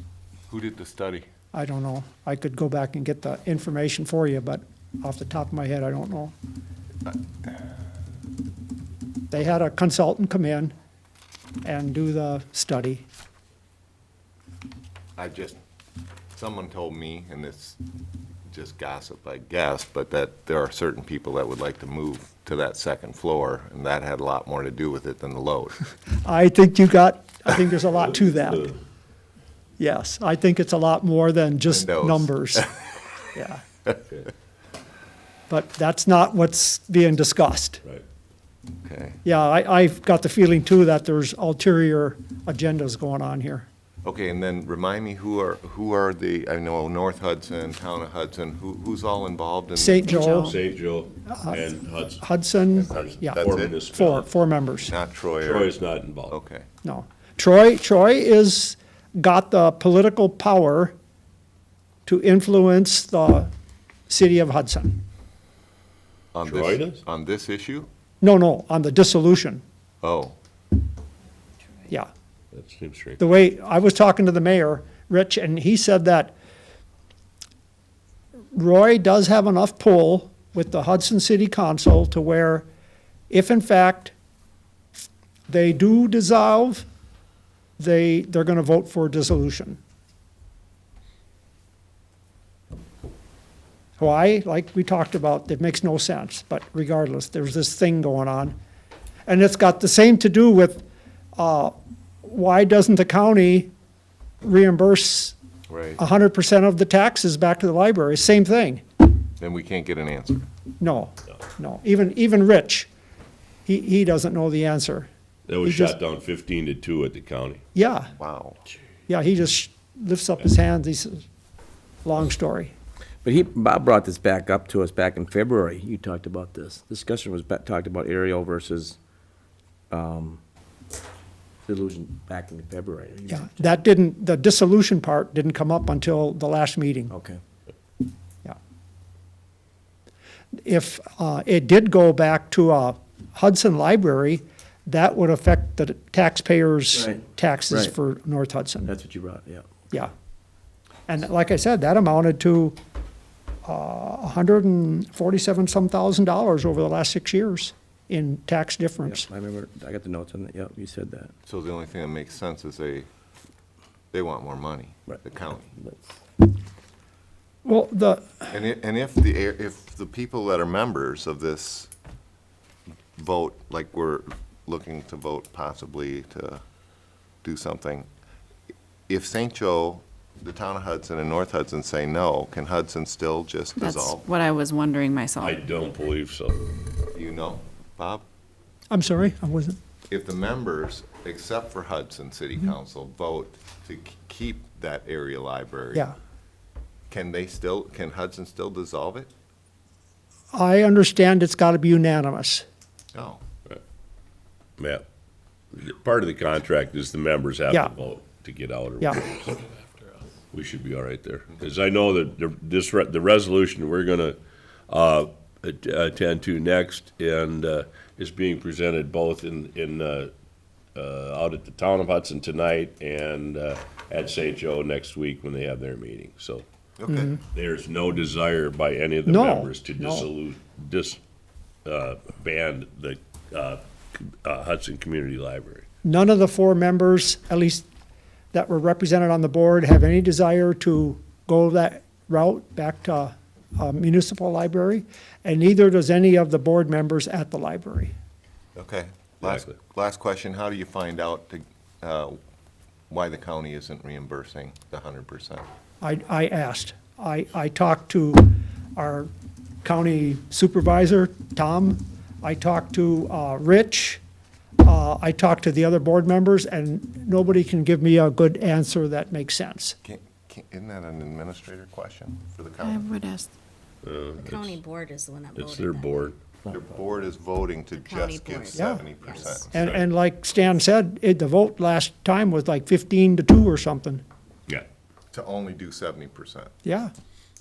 Who did the study? I don't know. I could go back and get the information for you, but off the top of my head, I don't know. They had a consultant come in and do the study. I just, someone told me, and it's just gossip, I guess, but that there are certain people that would like to move to that second floor, and that had a lot more to do with it than the load. I think you got, I think there's a lot to that. Yes, I think it's a lot more than just Windows. numbers. Yeah. But that's not what's being discussed. Right. Okay, Yeah, I, I've got the feeling too that there's ulterior agendas going on here. okay, and then remind me, who are, who are the, I know North Hudson, Town of Hudson, who, who's all involved in? the- St. Joe, St. Joe and Hudson. Hudson, Hudson. Uh-huh. yeah, That's Four it? four, municipalities. four members, Not Troy or? Troy is not involved. Okay, no. Troy, Troy is, got the political power to influence the city of Hudson. on Troy this, does? on this issue? No, no, on the dissolution, Oh, yeah. That seems strange. the way, I was talking to the mayor, Rich, and he said that Roy does have enough pull with the Hudson City Council to where if in fact they do dissolve, they, they're gonna vote for dissolution. Why? Like we talked about, it makes no sense, but regardless, there's this thing going on. And it's got the same to do with why doesn't the county reimburse right, hundred percent of the taxes back to the library? Same thing. then we can't get an answer. No, no. Even, even Rich, he, he doesn't know the answer. That was He just- shot down fifteen to two at the county. Yeah, Wow. yeah, he just lifts up his hands. He says, long story. But he, Bob brought this back up to us back in February. You talked about this. Discussion was ba- talked about aerial versus, um, delusion back in February. Yeah, that didn't, the dissolution part didn't come up until the last meeting. Okay. Yeah. If uh, it did go back to uh, Hudson Library, that would affect the taxpayers' Right, taxes right. for North Hudson, That's what you brought, yeah. yeah. And like I said, that amounted to uh, a hundred and forty-seven some thousand dollars over the last six years in tax Yep, difference. I remember, I got the notes on that, yep, you said that. So the only thing that makes sense is they, they want more money, Right. the county. That's- Well, the, And i and if the, air- if the people that are members of this vote, like we're looking to vote possibly to do something, if St. Joe, the town of Hudson and North Hudson say no, can Hudson still just That's dissolve? what I was wondering myself. I don't believe so. You know, Bob, I'm sorry, I wasn't, if the members, except for Hudson City Council, vote to k- keep that area library, yeah. can they still, can Hudson still dissolve it? I understand it's gotta be unanimous. No. Matt, part of the contract is the members have Yeah. to vote to get out or Yeah. whatever. We should be all right there. Because I know that the- this, re- the resolution we're going to attend to next and uh, is being presented both in, in, uh, uh, out at the town of Hudson tonight and uh, at St. Joe next week when they have their meeting. So Okay. there's no desire by any of the No, members to no. dissolute, dis, uh, ban the, uh, c- uh, Hudson Community Library. None of the four members, at least that were represented on the board, have any desire to go that route back to uh, municipal library, and neither does any of the board members at the library. Okay, last, Exactly. last question, how do you find out to, uh, why the county isn't reimbursing the hundred percent? I, I asked. I, I talked to our county supervisor, Tom. I talked to uh, Rich. Uh, I talked to the other board members, and nobody can give me a good answer that makes sense. Isn't that an administrator question for the I county? would ask, The county board is the one that voted. It's their that. board. Your board is voting to The county just give board. Yeah. seventy percent. And, and like Stan said, it, the vote last time was like fifteen to two or something. Yeah. To only do seventy percent. Yeah.